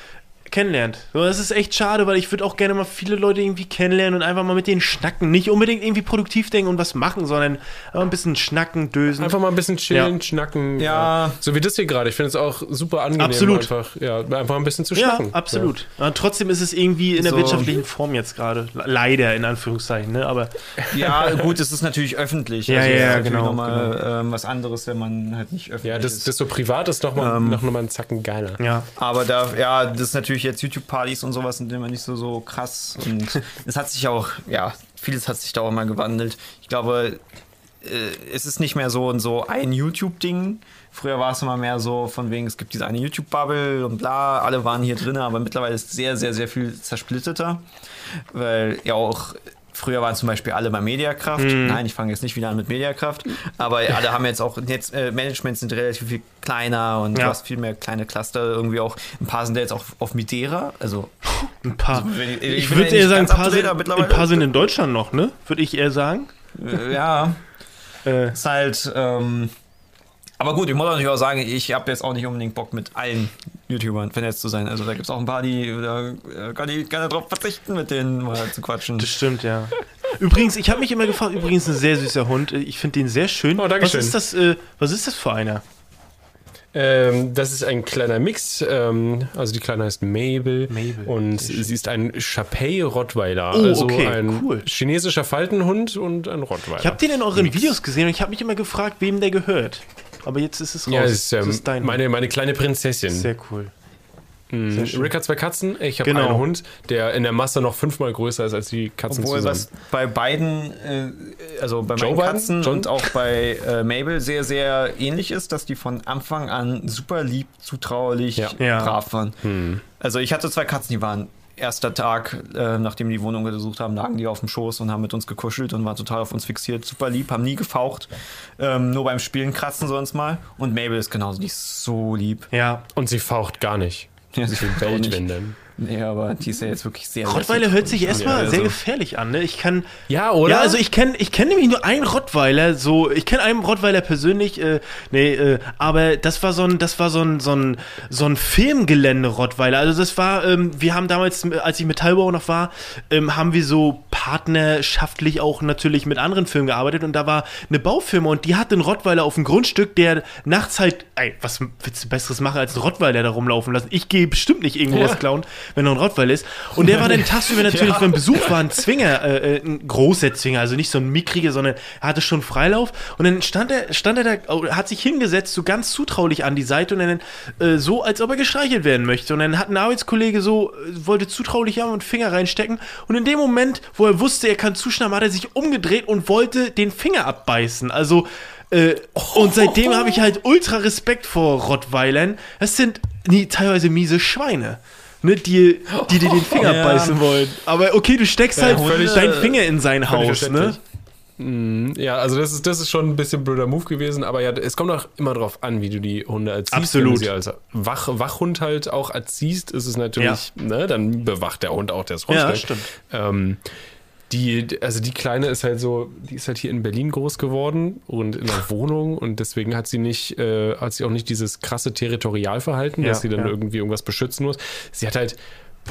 kennenlernt. So, das ist echt schade, weil ich würde auch gerne mal viele Leute irgendwie kennenlernen und einfach mal mit denen schnacken. Nicht unbedingt irgendwie produktiv denken und was machen, sondern einfach ein bisschen schnacken, dösen. Einfach mal ein bisschen chillen, Ja. schnacken. Ja. So wie das hier gerade. Ich finde es auch super angenehm, Absolut. einfach, ja, einfach ein bisschen zu Ja, schnacken. absolut. Aber trotzdem ist es irgendwie in der So. wirtschaftlichen Form jetzt gerade. Le- Leider, in Anführungszeichen, ne? Aber Ja, gut, es ist natürlich öffentlich. Ja, also ja, ja, genau, Nochmal, ähm, was anderes, wenn man halt nicht öffentlich Ja, das, ist. das so privat ist noch mal, Ähm. noch mal einen Zacken geiler. ja. Aber da, ja, das ist natürlich jetzt YouTube-Partys und sowas sind immer nicht so, so krass. Und es hat sich auch, ja, vieles hat sich da auch mal gewandelt. Ich glaube, äh, es ist nicht mehr so und so ein YouTube-Ding. Früher war es immer mehr so, von wegen, es gibt diese eine YouTube-Bubble und bla, alle waren hier drin, aber mittlerweile ist sehr, sehr, sehr viel zersplitterter. Weil ja auch. Früher waren zum Beispiel alle bei Mediakraft. Nein, ich fange jetzt nicht wieder an mit Mediakraft. Aber alle haben jetzt auch Netz, äh, Management sind relativ viel kleiner und Ja. du hast viel mehr kleine Cluster. Irgendwie auch ein paar sind jetzt auch auf Midera. Also Ein paar. wenn ich- ich ich würde ja eher sagen, ein paar, sind, ein paar sind in Deutschland noch, ne? Würde ich eher sagen. äh, ja, Äh, ist halt. Ähm, aber gut, ich muss natürlich auch sagen, ich habe jetzt auch nicht unbedingt Bock mit allen YouTubern vernetzt zu sein. Also da gibt es auch ein paar, die da äh, kann ich gerne drauf verzichten, mit denen mal zu quatschen. das stimmt, ja. Übrigens, ich habe mich immer gefragt, übrigens ein sehr süßer Hund. Ich finde den sehr schön. Oh, danke was schön. ist das, äh, was ist das für einer? Ähm, das ist ein kleiner Mix. Ähm, also die Kleine heißt Mabel. Mabel, Und sie ist ein Chapey Rottweiler. Oh, also okay, ein cool. chinesischer Faltenhund und ein Rottweiler. Ich habe den in euren Videos gesehen und ich habe mich immer gefragt, wem der gehört. Aber jetzt ist es raus. ja, ist, ähm, Das ist dein meine, meine kleine Prinzessin. Sehr cool. Mhm. sehr. Rick hat zwei Katzen, ich habe Genau. einen Hund, der in der Masse noch fünfmal größer ist als die Katzen Obwohl, zusammen. was bei beiden, äh, also bei Joe meinen Biden? Katzen John? und auch bei äh, Mabel sehr, sehr ähnlich ist, dass die von Anfang an super lieb, zutraulich, Ja. Ja. brav waren. Also ich hatte zwei Katzen, die waren erster Tag, äh, nachdem die Wohnung gesucht haben, lagen die auf dem Schoß und haben mit uns gekuschelt und waren total auf uns fixiert, super lieb, haben nie gefaucht, ähm, nur beim Spielen kratzen sie uns mal. Und Mabel ist genauso, die ist so lieb. Ja. Und sie faucht gar nicht. Ja, sie bellt, nicht. wenn denn. Nee, aber die ist ja jetzt wirklich sehr Rottweiler hört sich erstmal also- sehr gefährlich an, ne? Ich kann. Ja, oder? Ja, also ich kenne ich kenn nämlich nur einen Rottweiler, so, ich kenne einen Rottweiler persönlich, äh, nee, äh, aber das war so ein, das war so ein, so ein, so ein Filmgelände-Rottweiler. Also das war, ähm, wir haben damals, als ich Metallbauer noch war, ähm, haben wir so partnerschaftlich auch natürlich mit anderen Firmen gearbeitet und da war eine Baufirma und die hatte einen Rottweiler auf dem Grundstück, der nachts halt, ey, was willst du Besseres machen als einen Rottweiler da rumlaufen lassen? Ich gehe bestimmt nicht irgendwo Ja. was klauen, wenn noch ein Rottweiler ist. Und der war dann tagsüber natürlich, Ja. wenn Besuch war, ein Zwinger, äh, äh, ein großer Zwinger, also nicht so ein mickriger, sondern er hatte schon Freilauf. Und dann stand er, stand er da, oh, hat sich hingesetzt, so ganz zutraulich an die Seite und dann äh, so, als ob er gestreichelt werden möchte. Und dann hat ein Arbeitskollege so, äh, wollte zutraulich haben und Finger reinstecken. Und in dem Moment, wo er wusste, er kann zuschnappen, hat er sich umgedreht und wollte den Finger abbeißen. Also, äh, und seitdem habe ich halt ultra Respekt vor Rottweilern. Das sind nie, teilweise miese Schweine. Ne, die, die dir den Finger Ja. beißen wollen. Aber okay, du steckst halt Hunde- deinen Finger in sein Haus, ne? Mhm, Ja, also das ist, das ist schon ein bisschen blöder Move gewesen, aber ja, es kommt auch immer drauf an, wie du die Hunde erziehst. Absolut. Wenn du sie als Wach, Wachhund halt auch erziehst, ist es natürlich, ne, dann bewacht der Hund auch das Ja, Grundstück. stimmt. Ähm, die, also die Kleine ist halt so, die ist halt hier in Berlin groß geworden und in einer Wohnung und deswegen hat sie nicht, äh, hat sie auch nicht dieses krasse Territorialverhalten, Ja, dass sie dann ja. irgendwie irgendwas beschützen muss. Sie hat halt